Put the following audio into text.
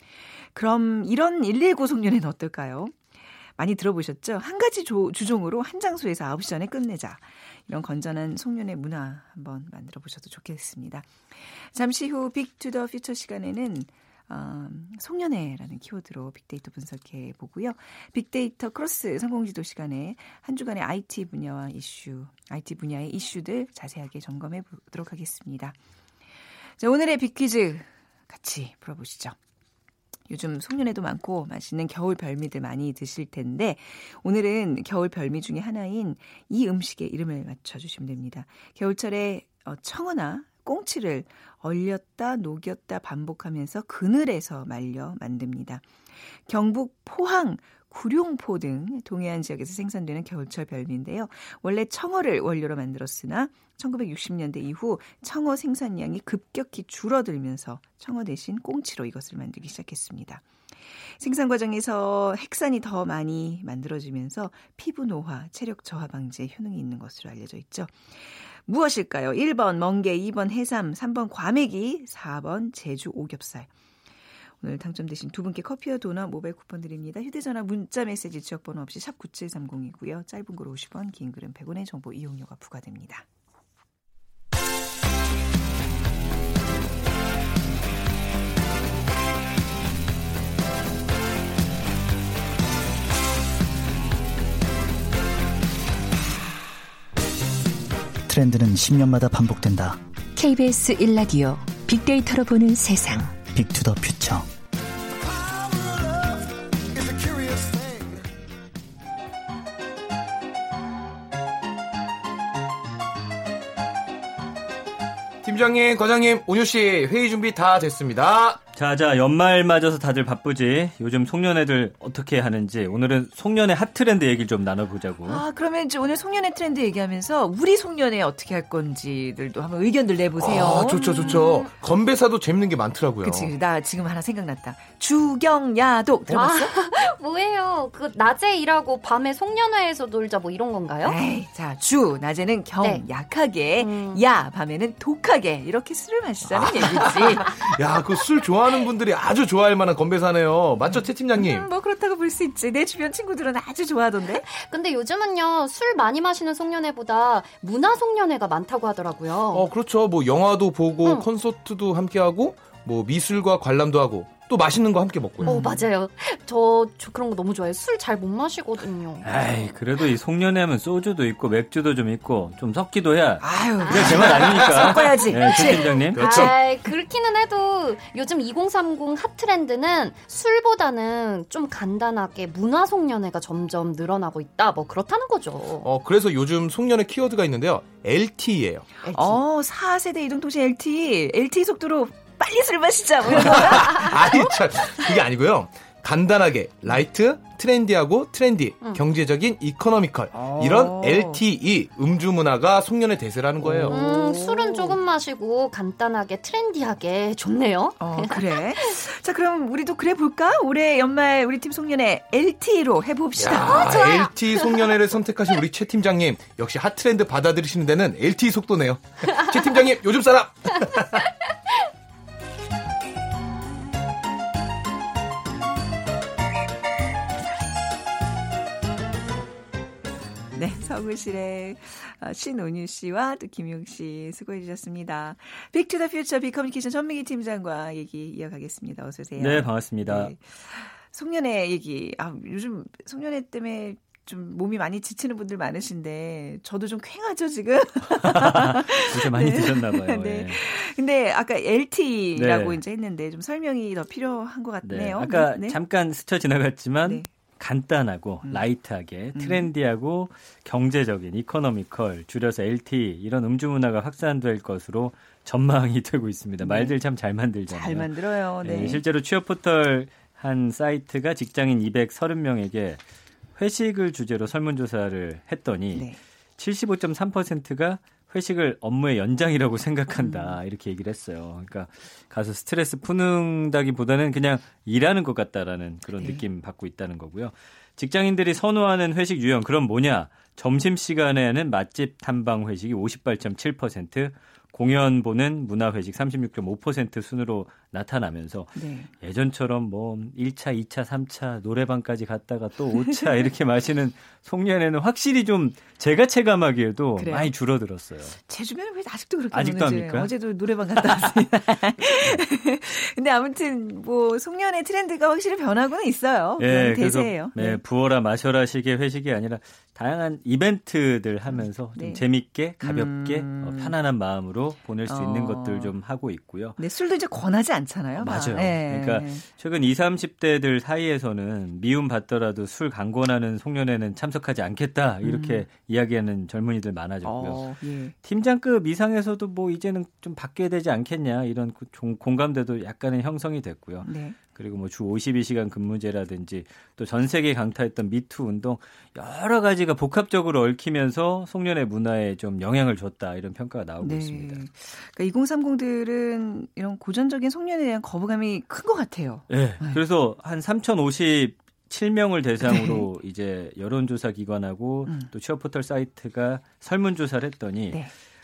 그럼 이런 119 송년회는 어떨까요? 많이 들어보셨죠? 한 가지 조, 주종으로 한 장소에서 9시 전에 끝내자. 이런 건전한 송년회 문화 한번 만들어 보셔도 좋겠습니다. 잠시 후 빅투 더 퓨처 시간에는 어, 송년회라는 키워드로 빅데이터 분석해 보고요. 빅데이터 크로스 성공지도 시간에 한 주간의 IT 분야와 이슈, IT 분야의 이슈들 자세하게 점검해 보도록 하겠습니다. 자, 오늘의 빅퀴즈 같이 풀어보시죠. 요즘 송년회도 많고 맛있는 겨울 별미들 많이 드실 텐데 오늘은 겨울 별미 중에 하나인 이 음식의 이름을 맞춰주시면 됩니다. 겨울철에 어, 청어나 꽁치를 얼렸다 녹였다 반복하면서 그늘에서 말려 만듭니다. 경북 포항 구룡포 등 동해안 지역에서 생산되는 겨울철 별미인데요. 원래 청어를 원료로 만들었으나 1960년대 이후 청어 생산량이 급격히 줄어들면서 청어 대신 꽁치로 이것을 만들기 시작했습니다. 생산 과정에서 핵산이 더 많이 만들어지면서 피부 노화, 체력 저하 방지에 효능이 있는 것으로 알려져 있죠. 무엇일까요? 1번 멍게, 2번 해삼, 3번 과메기, 4번 제주 오겹살. 오늘 당첨되신 두 분께 커피와 도넛 모바일 쿠폰 드립니다. 휴대전화 문자 메시지 지역번호 없이 샵 9730이고요. 짧은 글 50원, 긴 글은 100원의 정보 이용료가 부과됩니다. 트렌드는 10년마다 반복된다. KBS 1라디오 빅데이터로 보는 세상. 빅투더 퓨처. 팀장님, 과장님, 온유 씨 회의 준비 다 됐습니다. 자 자 연말 맞아서 다들 바쁘지. 요즘 송년회들 어떻게 하는지 오늘은 송년회 핫 트렌드 얘기를 좀 나눠보자고. 아 그러면 이제 오늘 송년회 트렌드 얘기하면서 우리 송년회 어떻게 할 건지들도 한번 의견들 내보세요. 아, 좋죠, 좋죠. 건배사도 재밌는 게 많더라고요. 그치, 나 지금 하나 생각났다. 주경야독 들어봤어? 아, 뭐예요? 그 낮에 일하고 밤에 송년회에서 놀자 뭐 이런 건가요? 에이, 자, 주 낮에는 경 네. 약하게, 음. 야 밤에는 독하게 이렇게 술을 마시자는 얘기지. 야, 그 술 좋아 하는 분들이 아주 좋아할 만한 건배사네요. 맞죠, 최 팀장님? 음, 뭐 그렇다고 볼 수 있지. 내 주변 친구들은 아주 좋아하던데. 근데 요즘은요 술 많이 마시는 송년회보다 문화 송년회가 많다고 하더라고요. 어, 그렇죠. 뭐 영화도 보고 응. 콘서트도 함께 하고 뭐 미술과 관람도 하고 또 맛있는 거 함께 먹고요. 어, 맞아요. 저, 저 그런 거 너무 좋아해요. 술 잘 못 마시거든요. 에이 그래도 이 송년회 하면 소주도 있고 맥주도 좀 있고 좀 섞기도 해야. 아유, 그게 제맛 아닙니까? 섞어야지. 네? 팀장님. 그렇죠. 아, 그렇기는 해도 요즘 2030 핫트렌드는 술보다는 좀 간단하게 문화 송년회가 점점 늘어나고 있다. 뭐 그렇다는 거죠. 어, 그래서 요즘 송년회 키워드가 있는데요. LT예요. 어, 4세대 이동통신 LTE, LTE 속도로 빨리 술 마시자. 뭐 이런 거. 아니, 참. 그게 아니고요. 간단하게 라이트, 트렌디하고 트렌디, 경제적인 이코노미컬 이런 LTE 음주 문화가 송년회 대세라는 거예요. 음, 술은 조금 마시고 간단하게 트렌디하게 좋네요. 어, 그래. 자, 그럼 우리도 그래 볼까? 올해 연말 우리 팀 송년회 LTE로 해봅시다. 야, LTE 송년회를 선택하신 우리 최 팀장님 역시 핫트렌드 받아들이시는 데는 LTE 속도네요. 최 팀장님 요즘 사람. 네, 서구실의 어, 신온유 씨와 또 김용 씨 수고해 주셨습니다. 빅투더 퓨처 빅커뮤니케이션 전민기 팀장과 얘기 이어가겠습니다. 어서 오세요. 네 반갑습니다. 네. 송년회 얘기. 아, 요즘 송년회 때문에 좀 몸이 많이 지치는 분들 많으신데 저도 좀 쾌하죠 지금. 요새 많이 네. 드셨나 봐요. 네. 예. 근데 아까 LT라고 네. 이제 했는데 좀 설명이 더 필요한 것 네. 같네요. 아까 네. 잠깐 스쳐 지나갔지만 네. 간단하고 음. 라이트하게 트렌디하고 경제적인 이코노미컬 줄여서 LT 이런 음주 문화가 확산될 것으로 전망이 되고 있습니다. 말들 참 잘 만들잖아요. 잘 만들어요. 네. 예, 실제로 취업 포털 한 사이트가 직장인 230명에게 회식을 주제로 설문조사를 했더니 네. 75.3%가 회식을 업무의 연장이라고 생각한다 음. 이렇게 얘기를 했어요. 그러니까 가서 스트레스 푸는다기보다는 그냥 일하는 것 같다라는 그런 네. 느낌 받고 있다는 거고요. 직장인들이 선호하는 회식 유형 그럼 뭐냐? 점심 시간에는 맛집 탐방 회식이 58.7%, 공연 보는 문화 회식 36.5% 순으로 나타나면서 네. 예전처럼 뭐 1차, 2차, 3차 노래방까지 갔다가 또 5차 이렇게 마시는 송년회는 확실히 좀 제가 체감하기에도 그래요? 많이 줄어들었어요. 제 주변에 왜 아직도 그렇게 아직도 노는지 합니까? 어제도 노래방 갔다 왔습니다. 근데 아무튼 뭐 송년회 트렌드가 확실히 변하고는 있어요. 그건 대세예요. 네, 네. 부어라 마셔라 식의 회식이 아니라 다양한 이벤트들 하면서 좀 네. 재밌게 가볍게 음. 어, 편안한 마음으로 보낼 수 있는 어. 것들 좀 하고 있고요. 네, 술도 이제 권하지 않잖아요. 막. 맞아요. 네. 그러니까 최근 20, 30대들 사이에서는 미움 받더라도 술 강권하는 송년회는 참석하지 않겠다 이렇게 이야기하는 젊은이들 많아졌고요. 음. 어, 예. 팀장급 이상에서도 뭐 이제는 좀 바뀌어야 되지 않겠냐 이런 공감대도 약간은 형성이 됐고요. 네. 그리고 뭐 주 52시간 근무제라든지 또 전 세계 강타했던 미투 운동 여러 가지가 복합적으로 얽히면서 송년회 문화에 좀 영향을 줬다 이런 평가가 나오고 네. 있습니다. 그러니까 2030들은 이런 고전적인 송년에 대한 거부감이 큰 것 같아요. 네. 그래서 한 3,057명을 대상으로 이제 여론조사 기관하고 네. 음. 또 취업 포털 사이트가 설문조사를 했더니 네.